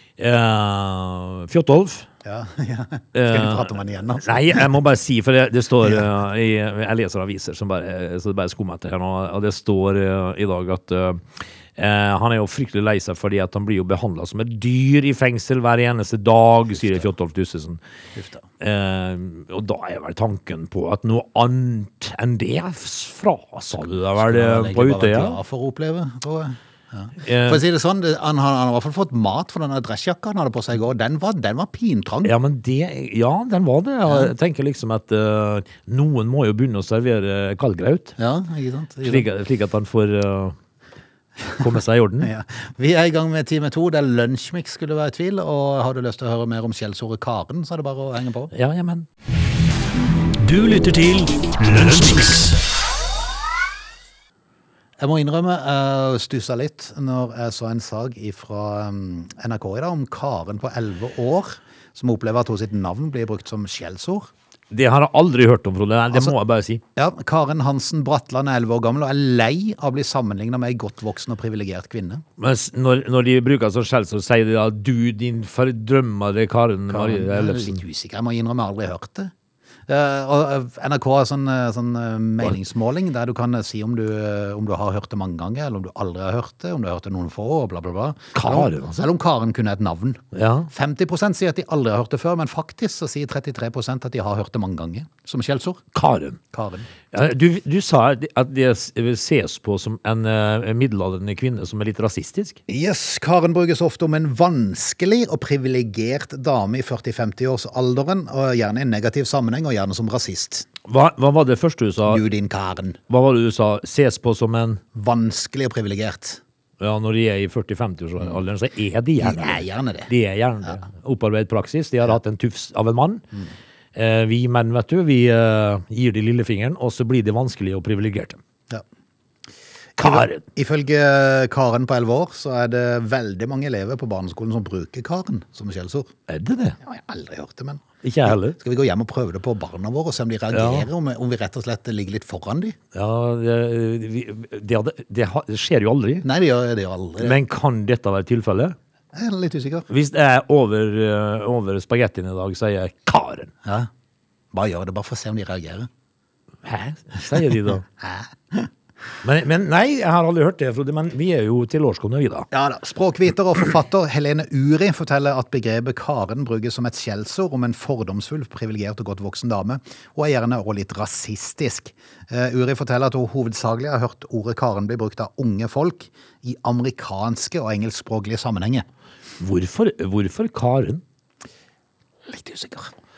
Eh, Fjotolf. Ja, ja. Skal vi prate om den igjen, altså? Eh, Nei, jeg må bare si, for det, det står eh, i, Jeg leser aviser, som bare, eh, så det bare skummer etter her nå. Og det står eh, i dag at eh, eh, han er jo fryktelig lei seg fordi at han blir jo behandla som et dyr i fengsel hver eneste dag, sier Fjotolf Dussesen. Uff da. Eh, og da er vel tanken på at noe annet enn det frasa du deg Han vel har eh, egentlig på bare vært Utøya? glad for å oppleve, tror jeg. Ja. Eh. For å si det sånn, det- han, han, han har i hvert fall fått mat for denne dressjakka han hadde på seg i går. Den var, den var pintrang. Ja, men det, ja, den var det. Jeg tenker liksom at eh, noen må jo begynne å servere kaldgraut. Ja, ikke sant? Ikke sant? Slik, slik at han får eh, komme seg i orden. Ja. Vi er i gang med time to, der lunsjmix skulle være i tvil. Og har du lyst til å høre mer om skjellsordet Karen, så er det bare å henge på. Ja, ja, men Du lytter til Lunsjmix. Jeg må innrømme, jeg stussa litt når jeg så en sag fra NRK i dag om Karen på 11 år som opplever at hun sitt navn blir brukt som skjellsord. Det har jeg aldri hørt om, Frode. Det Altså- må jeg bare si. Ja, Karen Hansen Bratland er 11 år gammel og er lei av å bli sammenligna med ei godt voksen og privilegert kvinne. Mens når, når de bruker sånn skjell, så sier de da 'du, din fordrømmede Karen Marie Jeg er Ellefsen'. litt usikker, jeg må innrømme jeg har aldri hørt det. Eh, og eh, NRK har sånn, eh, sånn eh, meningsmåling der du kan eh, si om du, eh, om du har hørt det mange ganger, eller om du aldri har hørt det, om du har hørt det noen få, og bla, bla, bla. Karen, Eller om- altså. Eller om Karen kunne et navn. Ja. 50 sier at de aldri har hørt det før, men faktisk så sier 33 at de har hørt det mange ganger. Som skjellsord. Karen. Karen. Ja, du, du sa at det ses på som en eh, middelaldrende kvinne som er litt rasistisk. Yes, Karen brukes ofte om en vanskelig og privilegert dame i 40-50-årsalderen, og gjerne i en negativ sammenheng, og gjerne som rasist. Hva, hva var det første du sa? Du, din Karen. Hva var det du sa? Ses på som en Vanskelig og privilegert. Ja, når de er i 40-50-årsalderen, så er de gjerne De er gjerne det. De er gjerne det. Opparbeidet praksis. De har hatt en tufs av en mann. Eh, vi menn, vet du, vi eh, gir de lillefingeren, og så blir de vanskelige og privilegerte. Ja. Karen! Ifølge Karen på 11 år, så er det veldig mange elever på barneskolen som bruker Karen som skjellsord. Er det det? Ja, jeg har aldri hørt det, men Ikke jeg heller. Skal vi gå hjem og prøve det på barna våre, og se om de reagerer, om, om vi rett og slett ligger litt foran de? Ja, det, vi, det, hadde- det, ha- det skjer jo aldri. Nei, det gjør, det gjør aldri det. Men kan dette være tilfellet? Jeg er litt usikker. Hvis jeg er over, eh, over spagettien i dag, sier jeg 'Karen'. Ja. Bare gjør det, bare for å se om de reagerer. Hæ? Sier de da. Men, men nei, jeg har aldri hørt det, Frode. Men vi er jo tilårskomne, vi, da. Ja da. Språkviter og forfatter Helene Uri forteller at begrepet Karen brukes som et skjellsord om en fordomsfull, privilegert og godt voksen dame, og er gjerne også litt rasistisk. Eh, Uri forteller at hun hovedsakelig har hørt ordet Karen bli brukt av unge folk i amerikanske og engelskspråklige sammenhenger. Hvorfor, hvorfor Karen? Litt usikker.